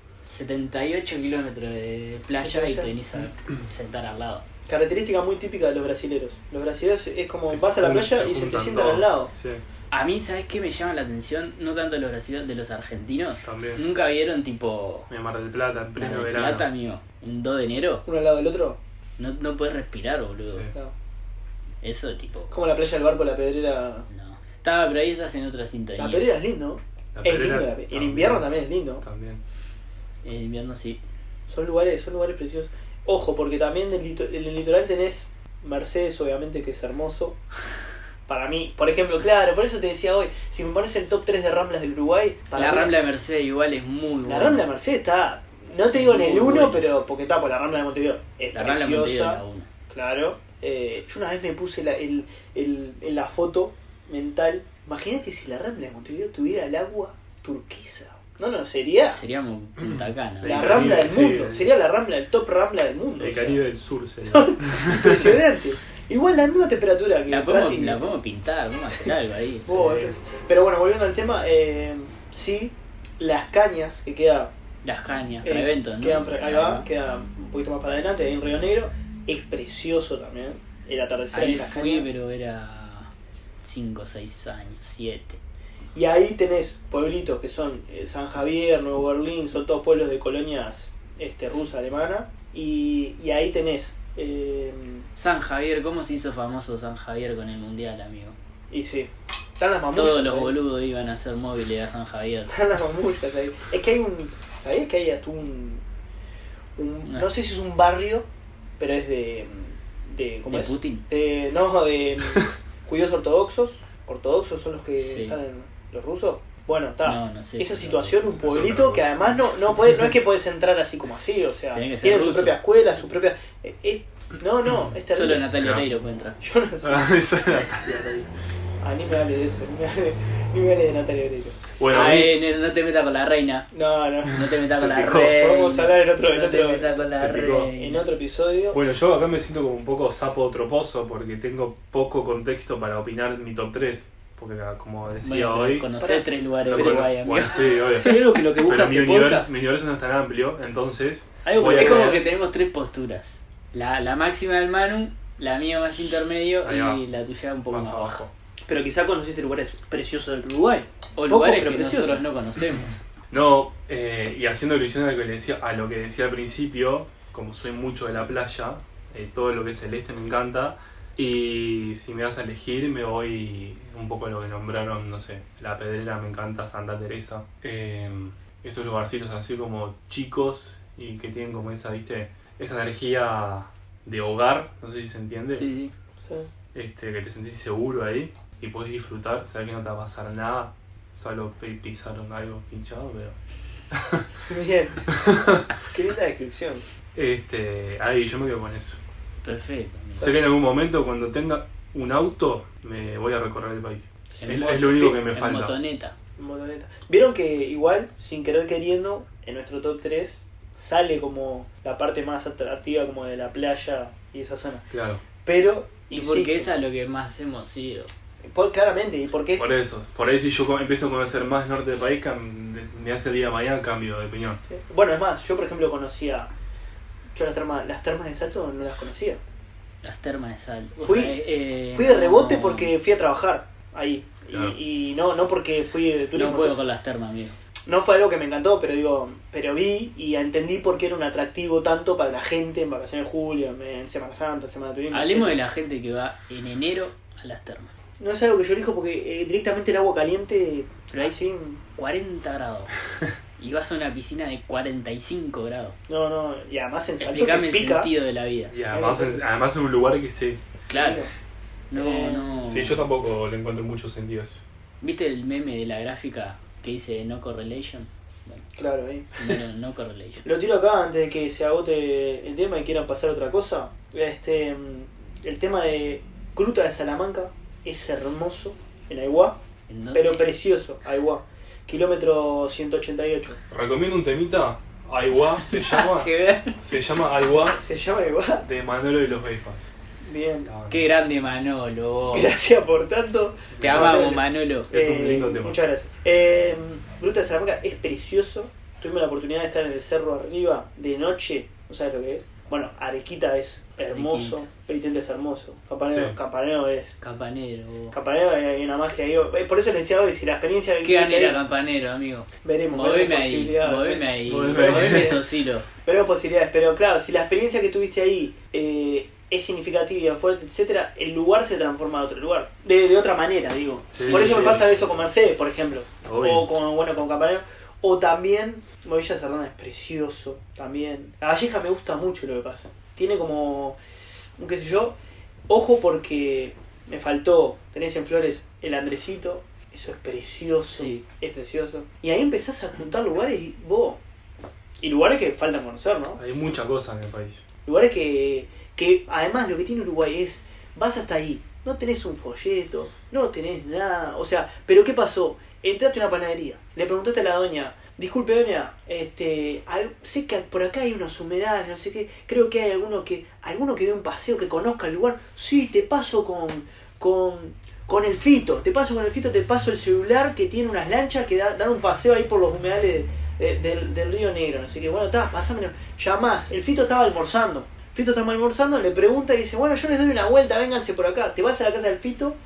78 kilómetros de playa ¿De y playa? Mm. te venís a sentar al lado. Característica muy típica de los brasileros. Los brasileros es como Que vas a la jun- playa y se te juntan sientan todos. al lado. Sí, A mí, ¿sabes qué me llama la atención? No tanto de los brasileños, de los argentinos. también. Nunca vieron tipo. Me Mar del Plata, en Mar pleno del verano. Plata, amigo. Un 2 de enero. Uno al lado del otro. No, no puedes respirar, boludo. Sí. No. Eso, tipo. Como la playa del barco, la pedrera. No. Estaba, pero ahí estás en otra La sintonía. pedrera es lindo. La es Pedrera lindo. La pe- En invierno también es lindo. También. En invierno sí. Son lugares, son lugares preciosos. Ojo, porque también en el, lito- en el litoral tenés Mercedes, obviamente, que es hermoso. Para mí, por ejemplo, claro, por eso te decía hoy, si me pones el top 3 de Ramblas del Uruguay, para la mí- Rambla de Mercedes igual es muy buena. la Rambla de Mercedes está, no te digo en el Muy 1, buena. pero porque está por la Rambla de Montevideo, es La Rambla de Montevideo preciosa, es la una. claro. Eh, yo una vez me puse la, el, el- el- la foto mental, imagínate si la Rambla de Montevideo tuviera el agua turquesa. No, no, sería Seríamos Punta Cana. Sí. la El Rambla Caribe, del sí, mundo, el- sería la Rambla, el top Rambla del mundo. o El sea. Caribe del Sur sería. Impresionante. Igual la misma temperatura que La el podemos, Racing. la podemos pintar, vamos a hacer algo ahí. sí. Oh, es- Pero bueno, volviendo al tema, eh, sí, las cañas que queda, Las cañas, eh, Freventos, ¿no? quedan fra- ahí va, queda un poquito más para adelante, ahí en Río Negro, es precioso también. El atardecer Ahí en las fui, cañas. pero era 5, 6 años, 7. Y ahí tenés pueblitos que son eh, San Javier, Nuevo Berlín, son todos pueblos de colonias este, rusa, alemana. Y, y ahí tenés. eh, San Javier, ¿cómo se hizo famoso San Javier con el mundial, amigo? y sí, están las mamutas. Todos los ahí. boludos iban a hacer móviles a San Javier. Están las mamushkas ahí. Es que hay un. ¿Sabías que hay hasta un. un- no sé si es un barrio, pero es de. de ¿Cómo ¿De es? Putin? De- no, de. mm, judíos ortodoxos. Ortodoxos son los que Sí. están en. los rusos. Bueno, está. No, no sé. Esa pero- situación, un pueblito rusos. que además no, no, puede, no es que puedes entrar así como así, o sea, Tenés que ser tienen su ruso. Mm. propia escuela, su propia. eh, es- no, no, es Solo terrible. Natalia No. Oreiro puede entrar. Yo no sé. Ah, esa era. Ah, ni me hables de eso, ni me hables, ni me hables de Natalia Oreiro. Bueno, a mí- Ay, nene, Ah, eh, no te metas con la reina. No, no. No te metas con Se la picó. reina. Podemos hablar en otro- en No te otro- metas con la se picó. En reina. otro episodio. Bueno, yo acá me siento como un poco sapo troposo porque tengo poco contexto para opinar mi top 3. Porque ah, como decía Bueno, hoy... Conocé Pará. tres lugares de Bueno, Uruguay, amigo. bueno, sí, obvio. Si hay algo que lo que busca Pero mi este universo, podcast, mi universo no es tan amplio, entonces... algo voy que a Es como que creer. tenemos tres posturas. La, la máxima del Manu, la mía más intermedio Ahí va. y la tuya un poco Más más abajo. abajo. Pero quizá conociste lugares preciosos del Uruguay. O Poco, lugares que pero precioso. nosotros no conocemos. No, eh, y haciendo alusión a lo, que le decía, a lo que decía al principio, como soy mucho de la playa, eh, todo lo que es el este me encanta, y si me das a elegir me voy un poco a lo que nombraron, no sé, La Pedrera me encanta, Santa Teresa, eh, esos lugarcitos así como chicos y que tienen como esa, viste, esa energía de hogar, no sé si se entiende, Sí, sí. este, que te sentís seguro ahí y podés disfrutar, sabes que no te va a pasar nada, solo pi- pisar algo pinchado, pero... Bien. Qué linda descripción. Este, ahí yo me quedo con eso. Perfecto. amigo. Sé que en algún momento cuando tenga un auto me voy a recorrer el país. En es, moto. es lo único que me En falta. motoneta. Motoneta. Vieron que igual, sin querer queriendo, en nuestro top 3 sale como la parte más atractiva como de la playa y esa zona. Claro, Pero, Y insisto, porque esa es lo que más hemos ido. por- claramente, y porque por eso. Por ahí si yo co- empiezo a conocer más norte del país, cam- me hace el día de mañana cambio de opinión. Bueno, es más, yo por ejemplo conocía... Yo las termas, las termas de Salto no las conocía. Las termas de sal. Fui- Eh, eh, Fui de rebote no- porque fui a trabajar ahí. Y- Claro. Y, no, no porque fui de turismo. No puedo entonces- con las termas, amigo. No fue algo que me encantó, pero digo, pero vi y entendí por qué era un atractivo tanto para la gente en vacaciones de julio, en Semana Santa, Semana de Turismo. Hablemos de etcétera. la gente que va en enero a las termas. No es algo que yo elijo porque eh, directamente el agua caliente, Pero ahí- así, 40 grados. Y vas a una piscina de 45 grados. no, no, y además en Salto Explícame te el pica. sentido de la vida. Y además, en- además en un lugar que sé. Claro. No, Eh, no. Sí, yo tampoco le encuentro mucho sentido a eso. ¿Viste el meme de la gráfica que dice no correlation? Bueno, Claro, ahí. no, no correlation. Lo tiro acá antes de que se agote el tema y quieran pasar a otra cosa. Este, mm, el tema de Gruta de Salamanca es hermoso en Aiguá, ¿En dónde? pero precioso, Aiguá. Kilómetro 188. Recomiendo un temita. Aiguá se llama. Que ver. se llama Aiguá ¿Se llama Aiguá? de Manolo y los Befas. Bien. Qué grande Manolo. vos. Gracias por tanto. Te amamos, Manolo. Es un lindo tema. Muchas gracias. Eh, Gruta de Salamanca es precioso. Tuvimos la oportunidad de estar en el cerro arriba de noche. ¿No sabes lo que es? Bueno, Arequita es hermoso. Penitente es hermoso. Campanero, Sí. Campanero es. Campanero. vos. Campanero hay hay una magia ahí. Eh, Por eso les decía hoy, si la experiencia Qué viviste ganera ahí, campanero, amigo. veremos, Moveme veremos ahí, posibilidades. moveme ahí, Moveme. moveme esos hilos. Veremos posibilidades. Pero claro, si la experiencia que tuviste ahí eh, es significativa, fuerte, etcétera, el lugar se transforma a otro lugar. De, de otra manera, digo. Sí, por eso sí. me pasa eso con Mercedes, por ejemplo. Obvio. O con, bueno, con Campanero. O también, Movilla Serrana es precioso también. La Valleja me gusta mucho lo que pasa. Tiene como, un qué sé yo, ojo porque me faltó, tenés en Flores el Andresito, eso es precioso, Sí. es precioso. Y ahí empezás a juntar lugares y vos, y lugares que faltan conocer, ¿no? Hay mucha cosa en el país. Lugares que, que además lo que tiene Uruguay es, vas hasta ahí, no tenés un folleto, no tenés nada, o sea, pero ¿qué pasó? Entraste a una panadería, le preguntaste a la doña, disculpe doña, este, al- sé que por acá hay unos humedales, no sé qué, creo que hay alguno que, alguno que dé un paseo, que conozca el lugar, sí, te paso con, con, con el fito, te paso con el fito, te paso el celular que tiene unas lanchas que da- dan un paseo ahí por los humedales de- de- del, del río Negro, no sé qué, bueno, está, pasámelo, llamás, el fito estaba almorzando, Fito estaba almorzando, le pregunta y dice, bueno, yo les doy una vuelta, vénganse por acá. Te vas a la casa del Fito,